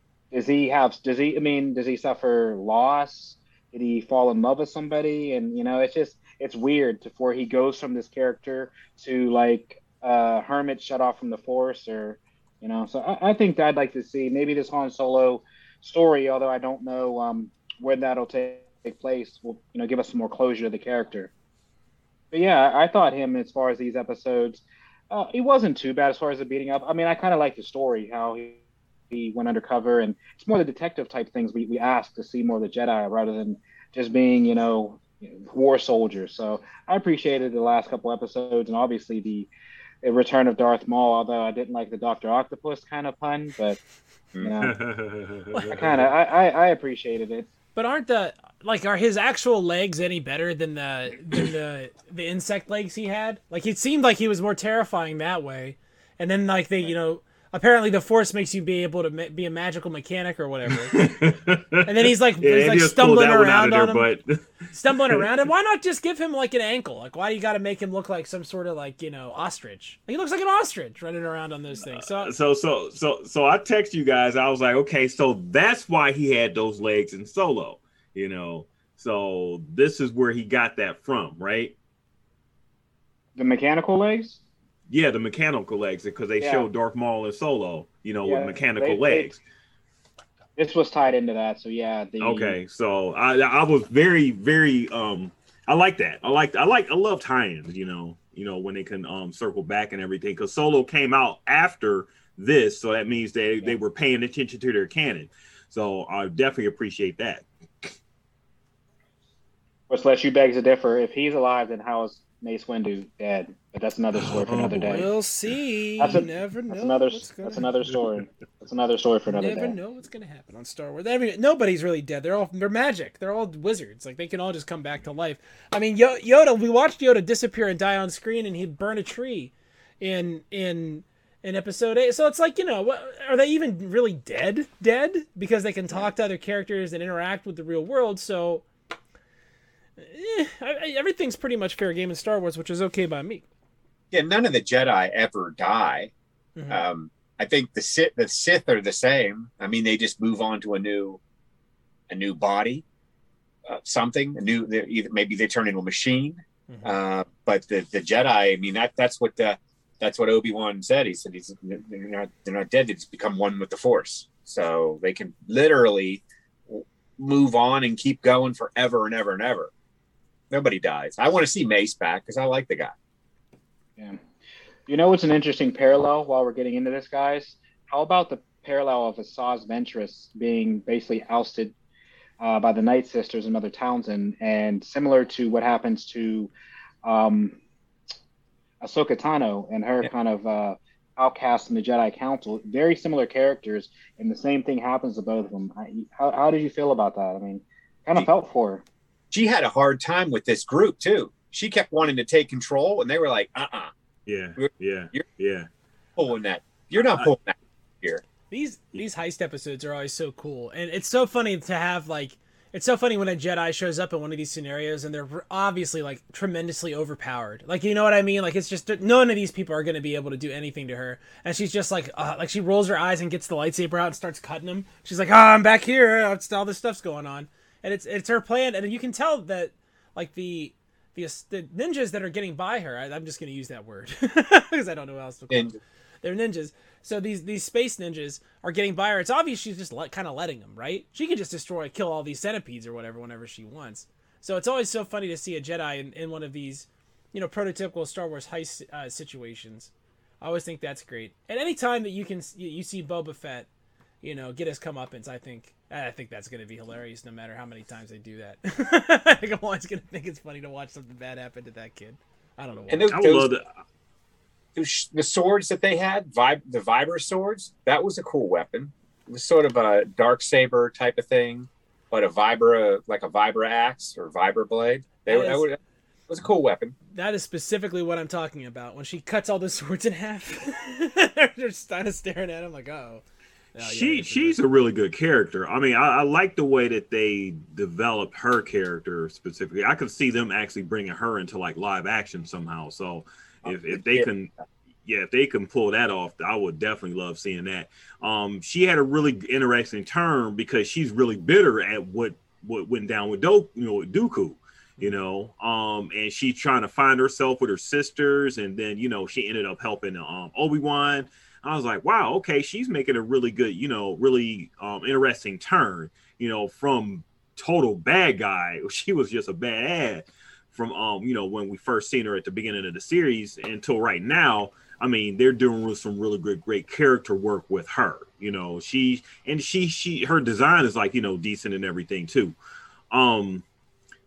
does he have? Does he? I mean, does he suffer loss? Did he fall in love with somebody? And you know, it's just it's weird to where he goes from this character to like uh hermit shut off from the force or you know so I, I think i'd like to see maybe this han solo story although i don't know um when that'll take, place will you know give us some more closure to the character. But yeah i thought him as far as these episodes uh, he wasn't too bad as far as the beating up. I mean i kind of like the story how he he went undercover and it's more the detective type things we, we ask to see more of the jedi rather than just being you know war soldiers. So I appreciated the last couple episodes and obviously the, the return of Darth Maul. Although I didn't like the Doctor Octopus kind of pun, but hmm. you know, I kind of I, I, I appreciated it. But aren't the like are his actual legs any better than the than the the insect legs he had? Like it seemed like he was more terrifying that way. And then like they you know apparently the force makes you be able to ma- be a magical mechanic or whatever. and then he's like Yeah, he's like stumbling that one out around on there, him, but stumbling around him. Why not just give him like an ankle? Like why do you got to make him look like some sort of like you know ostrich? Like, he looks like an ostrich running around on those things. So uh, so so so so I text you guys. I was like, okay, so that's why he had those legs in solo, you know. So this is where he got that from, right? The mechanical legs. Yeah, the mechanical legs because they Yeah. showed Darth Maul in solo, you know, Yeah, with mechanical they- they- legs. This was tied into that. So yeah. The, Okay, so I I was very very um I like that. I like I like I love tie-ins. You know, you know when they can um circle back and everything because Solo came out after this, so that means they they were paying attention to their canon. So I definitely appreciate that. Which lets you beg to differ. If he's alive, then how is Mace Windu dead? But that's another story for another day. we'll see. That's you a- never know. That's another. That's another story. That's another story for another day. you never day. Never know what's gonna happen on Star Wars. I mean, nobody's really dead. They're all they're magic. They're all wizards. Like they can all just come back to life. I mean, Yoda. We watched Yoda disappear and die on screen, and he'd burn a tree in in in episode eight. So it's like you know, are they even really dead? Dead because they can talk to other characters and interact with the real world. So. Eh, everything's pretty much fair game in Star Wars, which is okay by me. Yeah, none of the Jedi ever die. Mhm. Um, I think the Sith, the Sith are the same. I mean, they just move on to a new, a new body, uh, something. A new, either maybe they turn into a machine. Mhm. Uh, but the the Jedi, I mean, that that's what the that's what Obi Wan said. He said he's they're not they're not dead. They just become one with the Force. So they can literally move on and keep going forever and ever and ever. Nobody dies. I want to see Mace back because I like the guy. Yeah. You know what's an interesting parallel while we're getting into this, guys? How about the parallel of Asajj Ventress being basically ousted uh, by the Night Sisters and Mother Talzin, and similar to what happens to um, Ahsoka Tano and her Yeah. kind of uh, outcast in the Jedi Council? Very similar characters, and the same thing happens to both of them. I, how, how did you feel about that? I mean, kind of felt for her. She had a hard time with this group too. She kept wanting to take control, and they were like, "Uh, uh Yeah, You're- yeah, you're- yeah. pulling that. You're not pulling that." Here." These these heist episodes are always so cool, and it's so funny to have like it's so funny when a Jedi shows up in one of these scenarios and they're obviously like tremendously overpowered. Like you know what I mean? Like it's just none of these people are going to be able to do anything to her, and she's just like uh, like she rolls her eyes and gets the lightsaber out and starts cutting them. She's like, "Ah, I'm back here. It's, all this stuff's going on," and it's it's her plan, and you can tell that like the. The, the ninjas that are getting by her, I, I'm just going to use that word because I don't know what else to call them. They're ninjas. So these these space ninjas are getting by her. It's obvious she's just let, kind of letting them, right? She can just destroy, kill all these centipedes or whatever whenever she wants. So it's always so funny to see a Jedi in, in one of these, you know, prototypical Star Wars heist uh, situations. I always think that's great. And any time that you can you, you see Boba Fett, you know, get his comeuppance, I think I think that's going to be hilarious. No matter how many times they do that, I think I'm always going to think it's funny to watch something bad happen to that kid. I don't know. Why. and those, I would those, love to. those- the swords that they had, vib- the Vibra swords, that was a cool weapon. It was sort of a dark saber type of thing, but a Vibra like a Vibra axe or Vibra blade. They were, That that is- would- it was a cool weapon. That is specifically what I'm talking about. When she cuts all the swords in half, they're just kind of staring at him like, "Oh." Yeah, she a she's a really good character. I mean, I, I like the way that they developed her character specifically. I could see them actually bringing her into like live action somehow. So if, if they can, yeah, if they can pull that off, I would definitely love seeing that. Um, she had a really interesting turn because she's really bitter at what what went down with Do, you know, with Dooku. You know, um, and she's trying to find herself with her sisters, and then you know she ended up helping um Obi Wan. I was like, wow, okay, she's making a really good, you know, really um, interesting turn, you know, from total bad guy. She was just a bad ad from, um, you know, when we first seen her at the beginning of the series until right now. I mean, they're doing some really good, great character work with her. You know, she and she, she, her design is like, you know, decent and everything too. Um,